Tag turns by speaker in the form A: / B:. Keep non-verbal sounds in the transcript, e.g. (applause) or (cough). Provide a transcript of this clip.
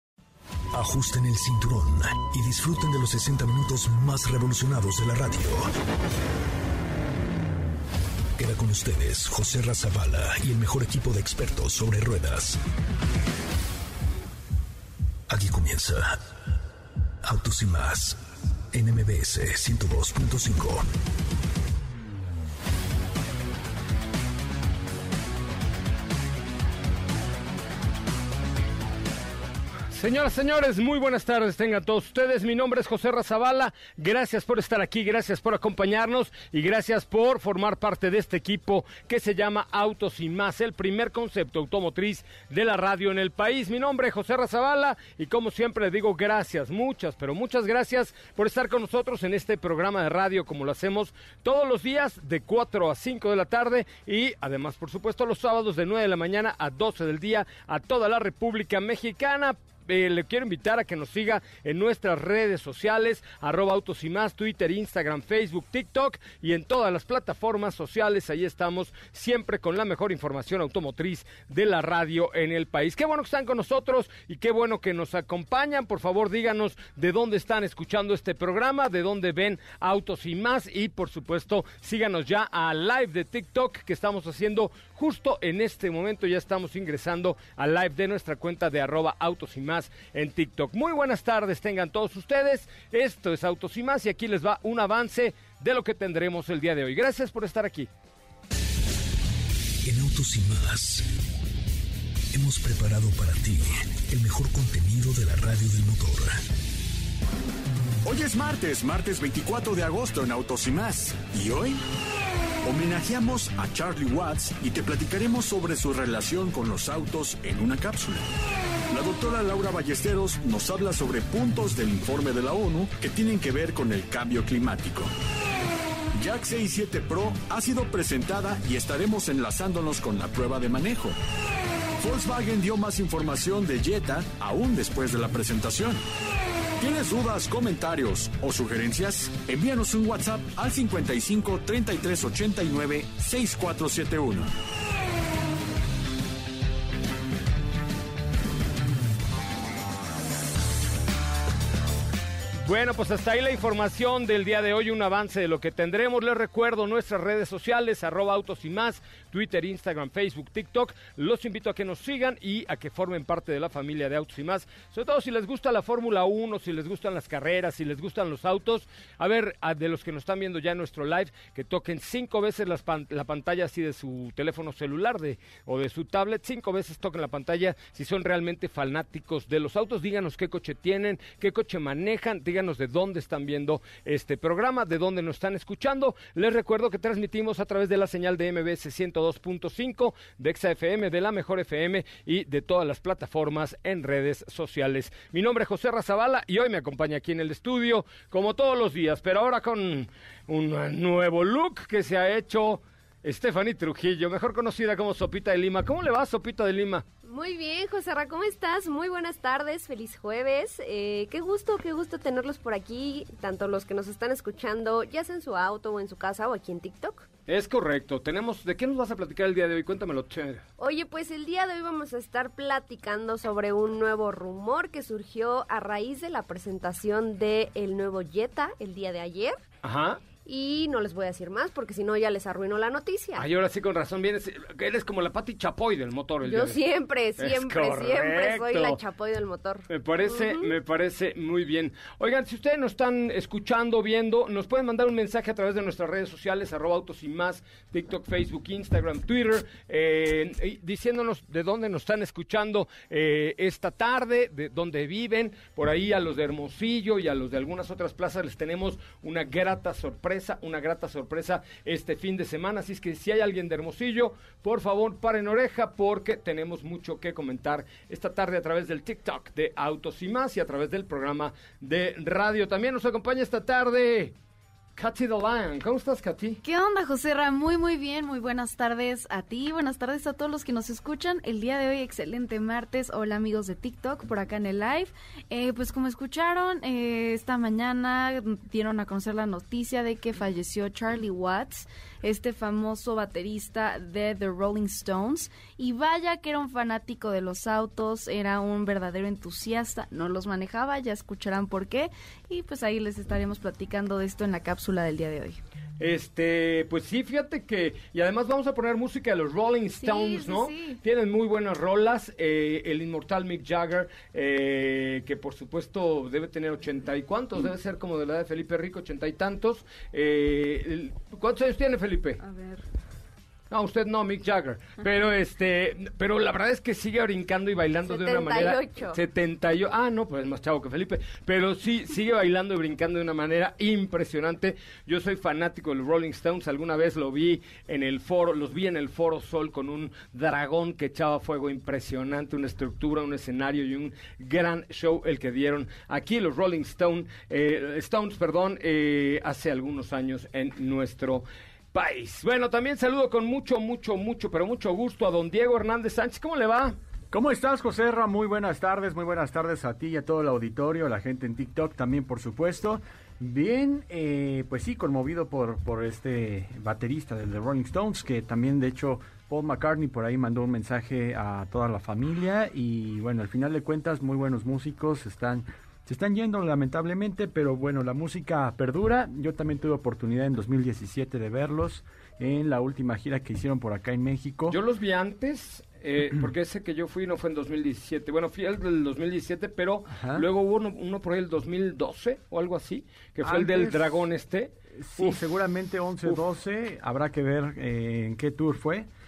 A: Ajusten el cinturón y disfruten de los 60 minutos más revolucionados de la radio. Queda con ustedes José Razabala y el mejor equipo de expertos sobre ruedas. Aquí comienza Autos y más NMBS 102.5.
B: Señoras, señores, muy buenas tardes tengan todos ustedes. Mi nombre es José Razabala. Gracias por estar aquí, gracias por acompañarnos y gracias por formar parte de este equipo que se llama Autos y Más, el primer concepto automotriz de la radio en el país. Mi nombre es José Razabala y como siempre digo gracias, muchas, pero muchas gracias por estar con nosotros en este programa de radio como lo hacemos todos los días de 4 a 5 de la tarde y además, por supuesto, los sábados de 9 de la mañana a 12 del día a toda la República Mexicana eh, le quiero invitar a que nos siga en nuestras redes sociales, arroba autos y más, Twitter, Instagram, Facebook, TikTok y en todas las plataformas sociales. Ahí estamos siempre con la mejor información automotriz de la radio en el país. Qué bueno que están con nosotros y qué bueno que nos acompañan. Por favor, díganos de dónde están escuchando este programa, de dónde ven autos y más y por supuesto síganos ya a live de TikTok que estamos haciendo justo en este momento. Ya estamos ingresando al live de nuestra cuenta de arroba autos y más en TikTok. Muy buenas tardes tengan todos ustedes. Esto es Autos y más y aquí les va un avance de lo que tendremos el día de hoy. Gracias por estar aquí.
A: En Autos y más hemos preparado para ti el mejor contenido de la radio del motor.
C: Hoy es martes, martes 24 de agosto en Autos y más. ¿Y hoy? Homenajeamos a Charlie Watts y te platicaremos sobre su relación con los autos en una cápsula. La doctora Laura Ballesteros nos habla sobre puntos del informe de la ONU que tienen que ver con el cambio climático. Jack 67 Pro ha sido presentada y estaremos enlazándonos con la prueba de manejo. Volkswagen dio más información de Jetta aún después de la presentación. ¿Tienes dudas, comentarios o sugerencias? Envíanos un WhatsApp al 55 33 89 6471.
B: Bueno, pues hasta ahí la información del día de hoy, un avance de lo que tendremos. Les recuerdo nuestras redes sociales, arroba autos y más, Twitter, Instagram, Facebook, TikTok. Los invito a que nos sigan y a que formen parte de la familia de Autos y más. Sobre todo si les gusta la Fórmula 1, si les gustan las carreras, si les gustan los autos. A ver, de los que nos están viendo ya en nuestro live, que toquen cinco veces la pantalla así de su teléfono celular de, o de su tablet. Cinco veces toquen la pantalla si son realmente fanáticos de los autos. Díganos qué coche tienen, qué coche manejan. Díganos de dónde están viendo este programa, de dónde nos están escuchando. Les recuerdo que transmitimos a través de la señal de MBS 102.5, de XFM, de la Mejor FM y de todas las plataformas en redes sociales. Mi nombre es José Razabala y hoy me acompaña aquí en el estudio, como todos los días, pero ahora con un nuevo look que se ha hecho Stephanie Trujillo, mejor conocida como Sopita de Lima. ¿Cómo le va, Sopita de Lima?
D: Muy bien, José Ra, ¿cómo estás? Muy buenas tardes, feliz jueves. Eh, qué gusto, qué gusto tenerlos por aquí, tanto los que nos están escuchando, ya sea en su auto o en su casa o aquí en TikTok.
B: Es correcto. Tenemos, ¿de qué nos vas a platicar el día de hoy? Cuéntamelo, chévere.
D: Oye, pues el día de hoy vamos a estar platicando sobre un nuevo rumor que surgió a raíz de la presentación de el nuevo Jetta el día de ayer.
B: Ajá.
D: Y no les voy a decir más porque si no ya les arruinó la noticia.
B: Ay, ahora sí con razón vienes, eres como la Pati Chapoy del motor. El
D: Yo siempre, siempre, siempre soy la Chapoy del motor.
B: Me parece, me parece muy bien. Oigan, si ustedes nos están escuchando, viendo, nos pueden mandar un mensaje a través de nuestras redes sociales, arroba autos y más, TikTok, Facebook, Instagram, Twitter, eh, diciéndonos de dónde nos están escuchando eh, esta tarde, de dónde viven. Por ahí a los de Hermosillo y a los de algunas otras plazas les tenemos una grata sorpresa una grata sorpresa este fin de semana. Así es que si hay alguien de Hermosillo, por favor, paren oreja porque tenemos mucho que comentar esta tarde a través del TikTok de Autos y más y a través del programa de radio. También nos acompaña esta tarde Katy Lion. ¿Cómo estás, Katy?
E: ¿Qué onda, José Ra? Muy, muy bien. Muy buenas tardes a ti. Buenas tardes a todos los que nos escuchan. El día de hoy, excelente martes. Hola, amigos de TikTok, por acá en el live. Eh, pues como escucharon, eh, esta mañana dieron a conocer la noticia de que falleció Charlie Watts este famoso baterista de The Rolling Stones. Y vaya que era un fanático de los autos, era un verdadero entusiasta, no los manejaba, ya escucharán por qué. Y pues ahí les estaremos platicando de esto en la cápsula del día de hoy.
B: Este, pues sí, fíjate que, y además vamos a poner música de los Rolling Stones, ¿no? Tienen muy buenas rolas, eh, el inmortal Mick Jagger, eh, que por supuesto debe tener ochenta y cuantos, debe ser como de la edad de Felipe Rico, ochenta y tantos. Eh, ¿Cuántos años tiene Felipe?
E: A ver.
B: No, usted no, Mick Jagger. Pero este, pero la verdad es que sigue brincando y bailando de una manera 78. Ah, no, pues es más chavo que Felipe, pero sí sigue bailando y brincando de una manera impresionante. Yo soy fanático de los Rolling Stones, alguna vez lo vi en el foro, los vi en el Foro Sol con un dragón que echaba fuego impresionante, una estructura, un escenario y un gran show el que dieron aquí los Rolling Stone, eh, Stones, perdón, eh, hace algunos años en nuestro país. Bueno, también saludo con mucho, mucho, mucho, pero mucho gusto a don Diego Hernández Sánchez. ¿Cómo le va?
F: ¿Cómo estás, José? Muy buenas tardes, muy buenas tardes a ti y a todo el auditorio, a la gente en TikTok también, por supuesto. Bien, eh, pues sí, conmovido por, por este baterista del The Rolling Stones, que también, de hecho, Paul McCartney por ahí mandó un mensaje a toda la familia y bueno, al final de cuentas, muy buenos músicos, están se están yendo lamentablemente, pero bueno, la música perdura. Yo también tuve oportunidad en 2017 de verlos en la última gira que hicieron por acá en México.
B: Yo los vi antes, eh, (clears throat) porque ese que yo fui no fue en 2017. Bueno, fui el del 2017, pero luego hubo uno, por ahí el 2012 o algo así, que fue el del dragón este.
F: Sí, seguramente 11-12, habrá que ver eh, en qué tour fue.